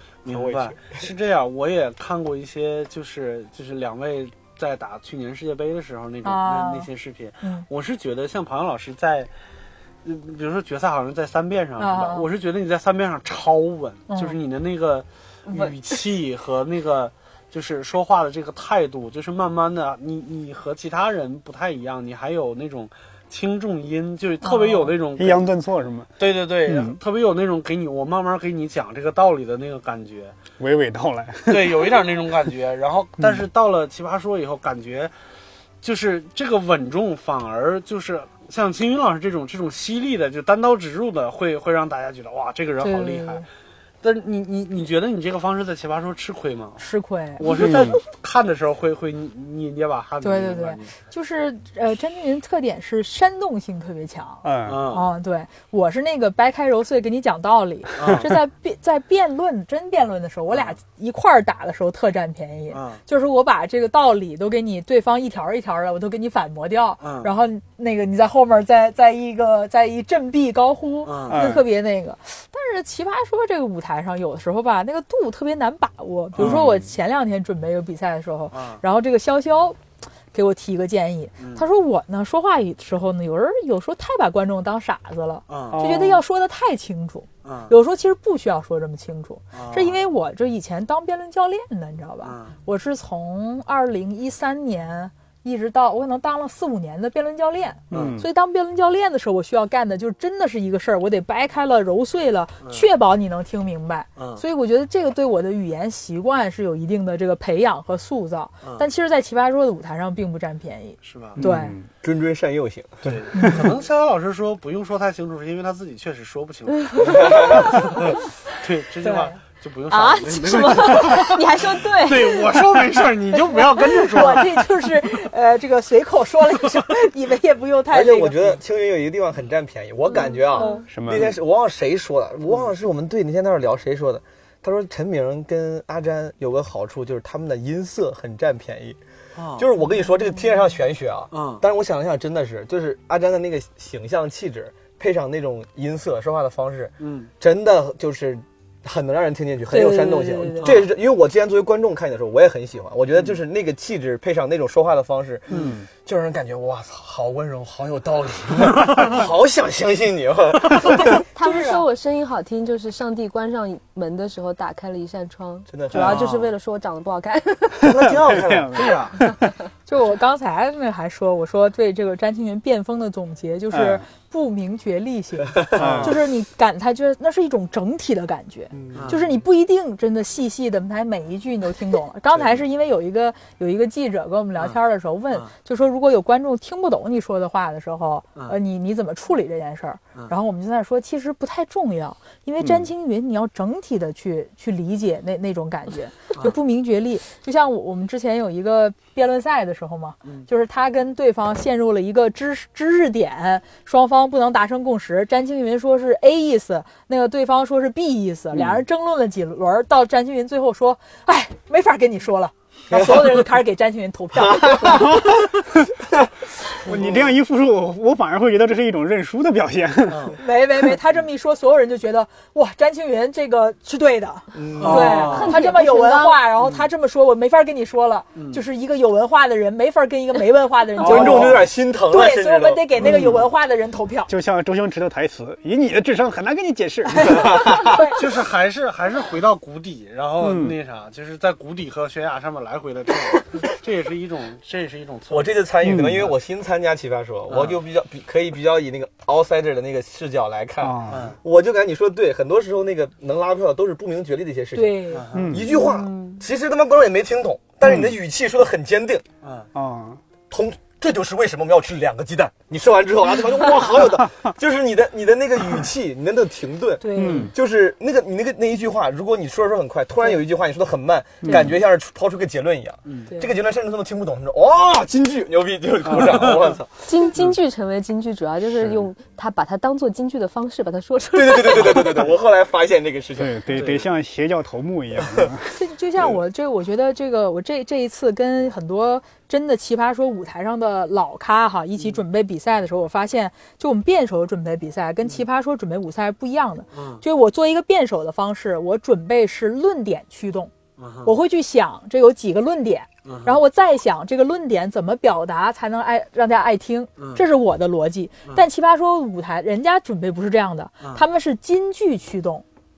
明白是这样。我也看过一些，就是就是两位在打去年世界杯的时候那种、啊那那些视频， 嗯我是觉得像庞洋老师在。呃比如说决赛好像在三遍上，是啊吧？我是觉得你在三遍上超稳，嗯就是你的那个稳语气和那个就是说话的这个态度，就是慢慢的，你你和其他人不太一样，你还有那种轻重音，就是特哦别有那种抑扬顿挫是吗？对对对，嗯特别有那种给你我慢慢给你讲这个道理的那个感觉。娓娓道来， 对，有一点那种感觉。然后，嗯但是到了《奇葩说》以后，感觉就是这个稳重，反而就是像秦云老师这种这种犀利的，就单刀直入的，会会让大家觉得哇，这个人好厉害对。但是你你你觉得你这个方式在《奇葩说》吃亏吗？吃亏。我是在看的时候会会捏捏把汗的对那种对对感觉，就是呃，詹俊云特点是煽动性特别强。嗯，嗯哦，对，我是那个掰开揉碎给你讲道 理，嗯是在辩在辩论真辩论的时候，我俩一块儿打的时候特占便宜，嗯就是我把哦这个道理都给你对方一条一条的，我都给你反驳掉，嗯然后那个你在后面再再一个再一振臂高呼，嗯就特别那个。但是奇葩说这个舞台上有的时候吧，那个度特别难把握。比如说我前两天准备有比赛的时候，嗯然后这个潇潇。给我提一个建议嗯，他说我呢说话的时候呢，有人有时候太把观众当傻子了，嗯就觉得要说的太清楚，嗯，有时候其实不需要说这么清楚。嗯是因为我这以前当辩论教练的，你知道吧？嗯我是从二零一三年一直到我可能当了四五年的辩论教练，嗯所以当辩论教练的时候，我需要干的就是真的是一个事儿，我得掰开了揉碎了，确保你能听明白。嗯所以我觉得这个对我的语言习惯是有一定的这个培养和塑造，嗯但其实，在奇葩说的舞台上并不占便宜。是吧？对，嗯谆谆善诱型，对，可能逍遥老师说不用说太清楚，是因为他自己确实说不清楚。 对，这句话就不用说了啊，没没什么？ 你还说对？对我说没事儿，你就不要跟着 我说。这就是呃，这个随口说了一声，你们也不用太而这且个。我觉得青云有一个地方很占便宜，我感觉啊，嗯什么那？天是我忘了谁说的，我忘了是我们队那天在那儿聊谁说的。他说陈明跟阿詹有个好处，就是他们的音色很占便宜。哦哦就是我跟你说，这个听着像玄学啊，嗯但是我想了想，真的是，就是阿詹的那个形象气质，配上那种音色、说话的方式，嗯真的就是很能让人听进去，很有煽动性对对对。对这也是因为我之前作为观众看你的时候，我也很喜欢。我觉得就是那个气质配上那种说话的方式，嗯，就让人感觉哇操，好温柔，好有道理， 好想相信你。哦他们说我声音好听，就是上帝关上门的时候打开了一扇窗，真的很主要就是为了说我长得不好看。那挺好看 哦的，是啊，就我刚才那还说，我说对这个詹青云变风的总结就是嗯不明觉厉型，嗯就是你感叹，就是那是一种整体的感觉，嗯就是你不一定真的细细的他每一句你都 听懂了。刚才是因为有一个有一个记者跟我们聊天的时候问嗯，就说如果有观众听不懂你说的话的时候，嗯呃，你你怎么处理这件事儿嗯？然后我们就在那说，其实不太重要，因为詹青云你要整体的去去理解那那种感觉，嗯就不明觉厉。就像我我们之前有一个辩论赛的时候嘛，嗯就是他跟对方陷入了一个知识知识点，双方不能达成共识。詹青云说是 A 意思，那个对方说是 B 意嗯思，两人争论了几轮，到詹青云最后说：“哎，没法跟你说 了。”然后所有的人就开始给詹青云投票。我你这样一复述，我我反而会觉得这是一种认输的表现。没没没，他这么一说，所有人就觉得哇，詹青云这个是对的，嗯哦对他这么有文化，然后他这么说，我没法跟你说了，嗯就是一个有文化的人没法跟一个没文化的人交观众就有 流。点心疼了，对，甚所以我至们都得给那个有文化的人投 票。 就像周星驰的台词：“以你的智商很难跟你解 释。对，就是还是还是回到谷底，然后嗯那啥，就是在谷底和悬崖上面来回的跳，这也是一种，这也是一种错。我这次参嗯与，可能因为我新参加奇葩说，啊我就比较比可以比较以那个 outsider 的那个视角 嗯来”看。啊，我就感觉你说的对，很多时候那个能拉票都是不明觉厉的一些事情。对，嗯一句话，其实他妈观众也没听懂，但是你的语气说的很坚定，嗯，啊，同这就是为什么我们要吃两个鸡蛋。你说完之后，然啊后对方就哇，好有 道，就是你的你的那个语气，你的那个停顿，对，嗯就是那个你那个那一句话，如果你说着说得很快，突然有一句话你说的很慢，嗯感觉像是抛出个结论一样。对这个结论甚至都听不懂，你说哇，金句牛逼，就是鼓掌，我操！ 京京剧成为京剧，主要嗯就是用它把它当做京剧的方式把它说出来。对对对对对对对对，我后来发现这个事情，对，得得像邪教头目一样。这 就像我这，我觉得这个我这这一次跟很多真的奇葩说舞台上的老咖哈一嗯起准备比赛的时候，我发现，就我们辩手准备比赛跟奇葩说准备舞赛是不一样的。嗯就是我做一个辩手的方式，我准备是论点驱动嗯哼，嗯我会去想这有几个论点，然后我再想这个论点怎么表达才能爱让大家爱听，嗯这是我的逻辑。但奇葩说舞台人家准备不是这样的，嗯他们是金句驱动。